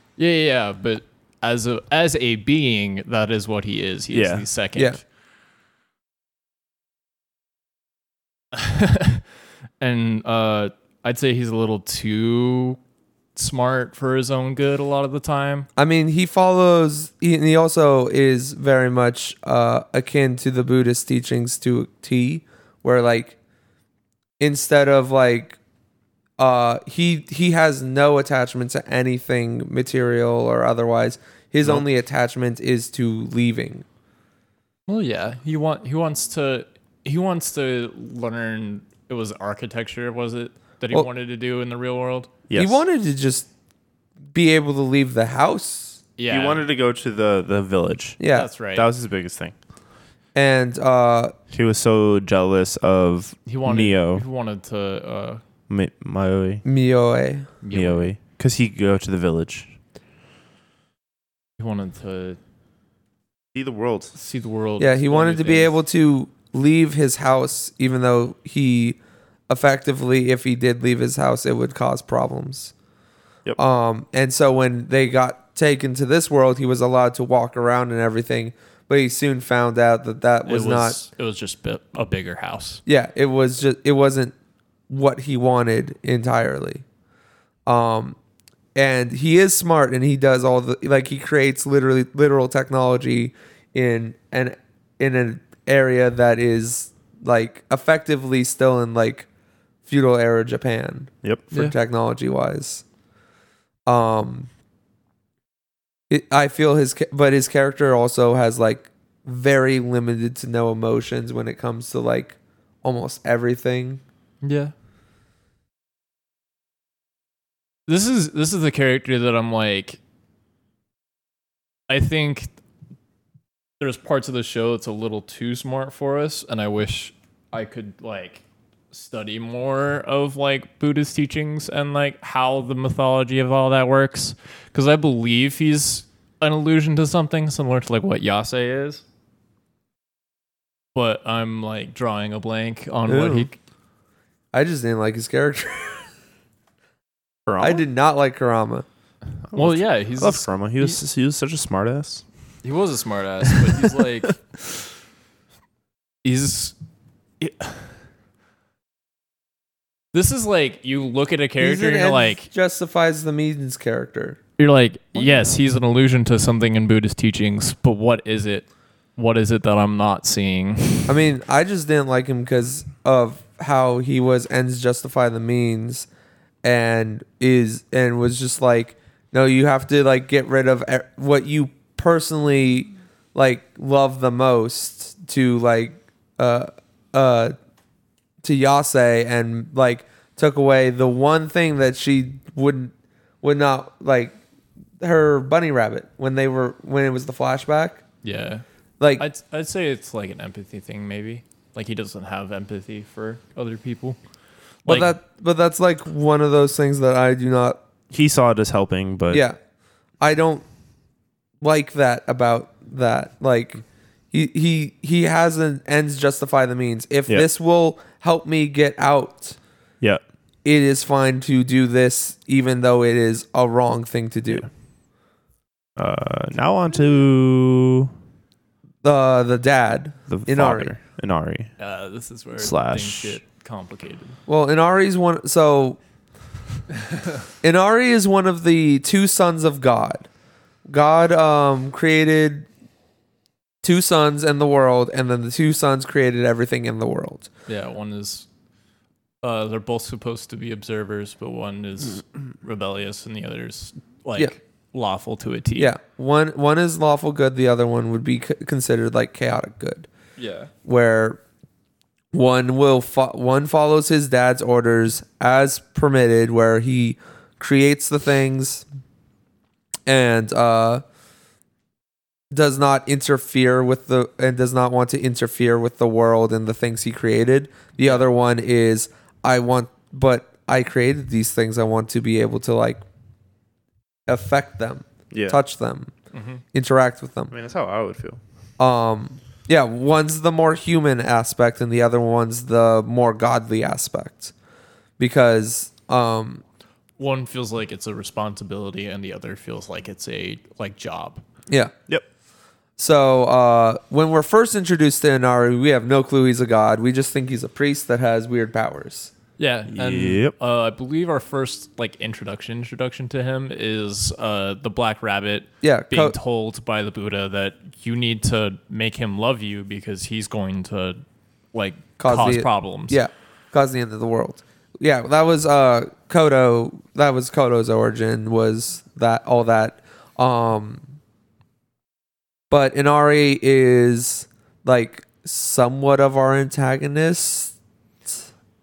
Yeah, yeah, yeah, but as a as a being, that is what he is. He Yeah. is the second. Yeah. and uh I'd say he's a little too smart for his own good a lot of the time. I mean, he follows. He, and he also is very much uh, akin to the Buddhist teachings to a T, where like instead of like uh, he he has no attachment to anything material or otherwise. His only attachment is to leaving. Well, yeah, he want he wants to he wants to learn. It was architecture, was it that he Well- wanted to do in the real world? Yes. He wanted to just be able to leave the house. Yeah, He wanted to go to the the village. Yeah, That's right. That was his biggest thing. and uh, He was so jealous of he wanted Neo, He wanted to. Uh, Mi- Mioe, Mioe. Mioe, because he go to the village. he wanted to See the world. see the world. Yeah, he explore wanted new to be things. able to leave his house, even though he effectively, if he did leave his house, it would cause problems. Yep. Um, and so when they got taken to this world, he was allowed to walk around and everything, but he soon found out that that It was, not. It was just bi- a bigger house. Yeah, it was just it wasn't what he wanted entirely. Um, and he is smart, and he does all the like he creates literally literal technology in an in an area that is like effectively still in like feudal era Japan Yep. for Yeah. technology wise. Um, it, I feel his, ca- but his character also has like very limited to no emotions when it comes to like almost everything. Yeah. This is this is the character that I'm like I think there's parts of the show that's a little too smart for us and I wish I could like study more of like Buddhist teachings and like how the mythology of all that works cuz I believe he's an allusion to something similar to like what Yase is. But I'm like drawing a blank on what he Ew. I just didn't like his character. Kurama? I did not like Karama. Well, yeah, he's I love Kurama. He was he was such a smartass. he was a smartass, but he's like he's. it- this is like you look at a He's character an and you're ends like justifies the means character. you're like yes, he's an allusion to something in Buddhist teachings, but what is it? What is it that I'm not seeing? I mean, I just didn't like him because of how he was ends justify the means, and is and was just like, no, you have to like get rid of e- what you personally like love the most to like uh uh to Yase and like took away the one thing that she would would not like her bunny rabbit when they were when it was the flashback Yeah, like I'd I'd say it's like an empathy thing, maybe. Like he doesn't have empathy for other people. But Like, that but that's like one of those things that I do not He saw it as helping, but yeah. I don't like that about that. Like he he he has an ends justify the means. If Yeah. this will help me get out, yeah, it is fine to do this even though it is a wrong thing to do. Uh, now on to The the dad. the Inari. father, Inari. uh, this is where Slash. things get complicated. Well, Inari's one so Inari is one of the two sons of God. God um created two sons and the world and then the two sons created everything in the world. Yeah, one is uh, they're both supposed to be observers, but one is rebellious and the other is like Yeah. lawful to a T. Yeah, one one is lawful good, the other one would be c- considered like chaotic good, yeah, where one will fo- one follows his dad's orders as permitted, where he creates the things and uh, does not interfere with the and does not want to interfere with the world and the things he created. The other one is I want, but I created these things. I want to be able to like affect them Yeah, touch them, Mm-hmm. interact with them. mean, that's how I would feel. Um, yeah, one's the more human aspect, and the other one's the more godly aspect, because um, one feels like it's a responsibility, and the other feels like it's a like job. yeah. Yep. So uh, when we're first introduced to Inari, we have no clue he's a god. We just think he's a priest that has weird powers. Yeah, and Yep. uh, I believe our first like introduction introduction to him is uh, the Black Rabbit. Yeah, being co- told by the Buddha that you need to make him love you because he's going to like Cause cause, the- problems. Yeah, cause the end of the world. Yeah, that was uh Kodo. That was Kodo's origin. Was that all that? Um, but Inari is like somewhat of our antagonist